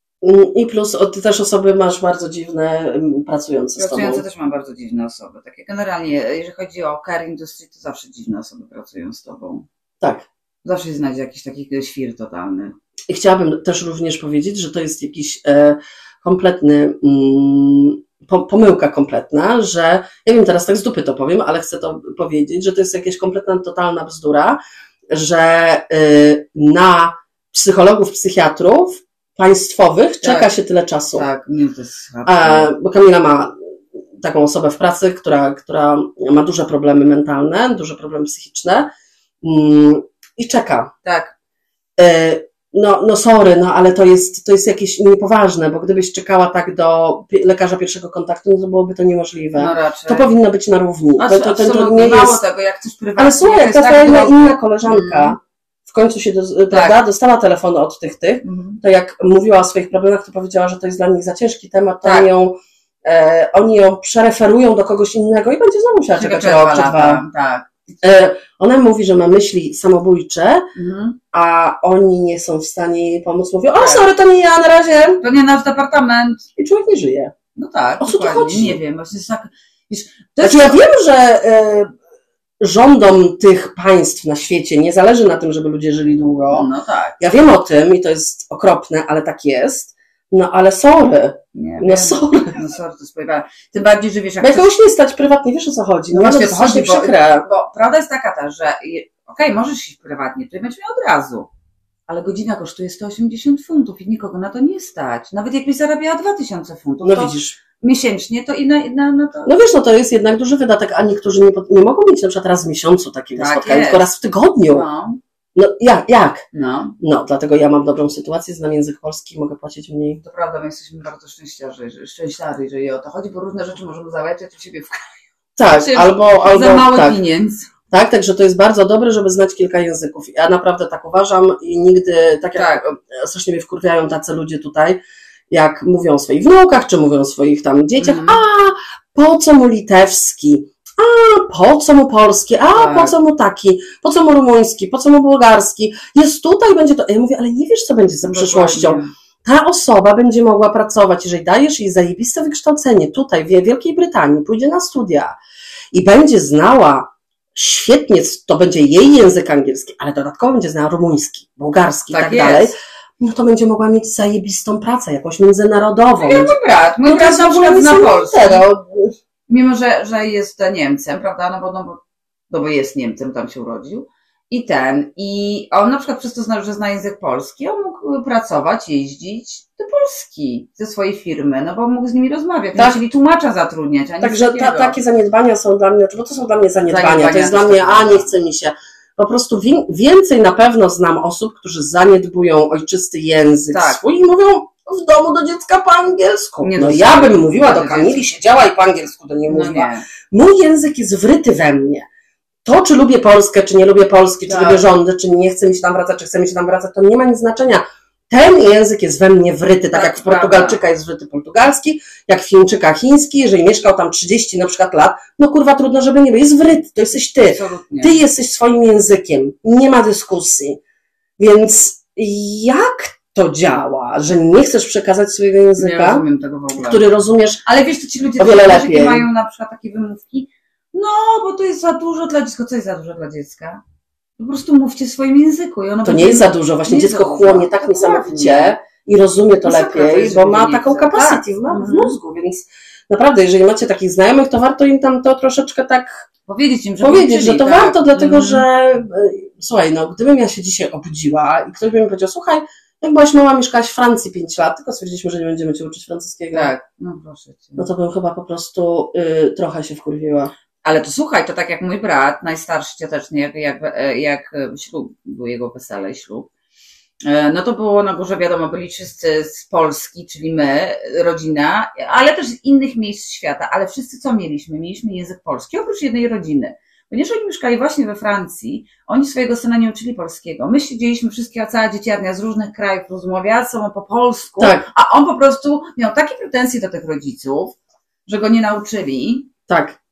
Mm, I plus o, ty też osoby masz bardzo dziwne mm, pracujące z tobą. Pracujące też mam bardzo dziwne osoby. Takie generalnie, jeżeli chodzi o care industry, to zawsze dziwne osoby pracują z tobą. Tak. Zawsze się znajdzie jakiś taki świr totalny. I chciałabym też również powiedzieć, że to jest jakiś e, kompletny, mm, po, pomyłka kompletna, że ja wiem teraz tak z dupy to powiem, ale chcę to powiedzieć, że to jest jakaś kompletna, totalna bzdura, że y, na psychologów, psychiatrów państwowych czeka Tak. się tyle czasu. Tak, nie, to jest A, chata. bo Kamila ma taką osobę w pracy, która, która ma duże problemy mentalne, duże problemy psychiczne mm, i czeka. Tak, E, no, no sorry, no ale to jest, to jest jakieś niepoważne, bo gdybyś czekała tak do pi- lekarza pierwszego kontaktu, no to byłoby to niemożliwe. no raczej. to powinno być na równi. A, To, to, to, to nie mało jest... tego, jak chcesz prywatnie. Ale słuchaj, to jak jest ta tak twoja drogo. inna koleżanka Mhm. Tak. w końcu się do, prawda, dostała telefon od tych tych, Mhm. to jak mówiła o swoich problemach, to powiedziała, że to jest dla nich za ciężki temat, to Tak. oni, ją, e, oni ją przereferują do kogoś innego i będzie znowu musiała czekać Czeka rok czy lata, dwa. Tak. E, ona mówi, że ma myśli samobójcze, Mhm. a oni nie są w stanie jej pomóc. Mówią, o Tak. sorry, to nie ja na razie. To nie nasz departament. I człowiek nie żyje. No tak, O co tu dokładnie. chodzi? Nie wiem, właśnie jest tak... Wiesz, to jest... Znaczy ja wiem, że y, rządom tych państw na świecie nie zależy na tym, żeby ludzie żyli długo. No tak. Ja wiem o tym i to jest okropne, ale tak jest. No ale sorry, Nie no wiem. sorry. No sorry, to spojrzałem. Tym bardziej, że wiesz, jak Jak kogoś nie stać prywatnie, wiesz o co chodzi. No, No no właśnie to o jest to chodzi, chodzi, bo- przykre. Bo prawda jest taka ta, że je- okej, możesz iść prywatnie, to będziemy od razu. Ale godzina kosztuje 180 funtów i nikogo na to nie stać. Nawet jakbyś zarabiała 2000 funtów No to widzisz. miesięcznie, to i na, na, na to... No wiesz, no to jest jednak duży wydatek, a niektórzy nie, pod- nie mogą mieć na przykład raz w miesiącu takiego Tak spotkania, jest. tylko raz w tygodniu. No, No jak, jak? no. No, dlatego ja mam dobrą sytuację, znam język polski, mogę płacić mniej. To prawda, my jesteśmy bardzo szczęściarzy, że- szczęśliwi, jeżeli o to chodzi, bo różne rzeczy możemy załatwiać u siebie w Tak, Znaczy, albo, albo za mało tak, pieniędzy. tak, także to jest bardzo dobre, żeby znać kilka języków. Ja naprawdę tak uważam i nigdy, tak jak Tak. e, strasznie mnie wkurwiają tacy ludzie tutaj, jak mówią o swoich wnukach, czy mówią o swoich tam dzieciach, Mhm. a po co mu litewski, a po co mu polski, a Tak. po co mu taki, po co mu rumuński, po co mu bułgarski, jest tutaj, będzie to, ja mówię, ale nie wiesz co będzie za przyszłością, Dokładnie. ta osoba będzie mogła pracować, jeżeli dajesz jej zajebiste wykształcenie tutaj, w Wielkiej Brytanii, pójdzie na studia i będzie znała świetnie, to będzie jej język angielski, ale dodatkowo będzie znała rumuński, bułgarski i tak jest. dalej, no to będzie mogła mieć zajebistą pracę, jakąś międzynarodową. No, mój brat, mój No to brat jest na w ogóle przykład zna Polskę. niesamowite, no. Mimo, że, że jest Niemcem, prawda, no bo, no, bo, no bo jest Niemcem, tam się urodził. I ten, i on na przykład przez to, zna, że zna język polski, on mógł y, pracować, jeździć do Polski ze swojej firmy, no bo mógł z nimi rozmawiać, Tak. tak. musieli tłumacza zatrudniać, ani Także ta, takiego. takie zaniedbania są dla mnie, bo to są dla mnie zaniedbania, Zaniedbania to jest to dla jest mnie, a tak. nie chce mi się. Po prostu wi- więcej na pewno znam osób, którzy zaniedbują ojczysty język Tak. swój i mówią w domu do dziecka po angielsku. Nie, no to ja jest- bym mówiła to do jest- Kamili, siedziała i po angielsku do niej No mówiła. nie. Mój język jest wryty we mnie. To, czy lubię Polskę, czy nie lubię Polski, czy Tak. lubię rządy, czy nie chcę mi się tam wracać, czy chcę mi się tam wracać, to nie ma nic znaczenia. ten język jest we mnie wryty, tak Tak, jak w Portugalczyka jest wryty portugalski, jak w Chińczyka chiński, jeżeli mieszkał tam 30 na przykład lat, no kurwa trudno, żeby nie był, jest wryty, to jesteś ty. Absolutnie. Ty jesteś swoim językiem, nie ma dyskusji. Więc jak to działa, że nie chcesz przekazać swojego nie języka, rozumiem tego w ogóle. który rozumiesz Ale wiesz, to ci ludzie O wiele też lepiej. mają na przykład takie wymówki. No, bo to jest za dużo dla dziecka. Co jest za dużo dla dziecka? Po prostu mówcie w swoim języku. I ono To będzie- nie jest za dużo, właśnie Nie dziecko za dużo. chłonie tak Dokładnie. No niesamowicie i rozumie to Masakra to lepiej, jest, bo żeby ma nie taką chce. capacity w, ma- w Mhm. mózgu, więc naprawdę, jeżeli macie takich znajomych, to warto im tam to troszeczkę tak Powiedzieć im, że powiedzieć, że to warto, dlatego Mhm. że e, słuchaj, no gdybym ja się dzisiaj obudziła i ktoś by mi powiedział, słuchaj, jak byłaś mała, mieszkałaś w Francji 5 lat, tylko stwierdziliśmy, że nie będziemy cię uczyć francuskiego, Tak, no proszę cię. no to bym chyba po prostu y, trochę się wkurwiła. Ale to słuchaj, to tak jak mój brat, najstarszy cioteczny, jak, jak, e, jak e, ślub, był jego wesele, ślub. e, No to było na górze, wiadomo, byli wszyscy z Polski, czyli my, rodzina, ale też z innych miejsc świata, ale wszyscy co mieliśmy? Mieliśmy język polski, oprócz jednej rodziny. Ponieważ oni mieszkali właśnie we Francji, oni swojego syna nie uczyli polskiego. My siedzieliśmy wszystkie, cała dzieciarnia z różnych krajów rozmawiała ze sobą po polsku, Tak, a on po prostu miał takie pretensje do tych rodziców, że go nie nauczyli, tak,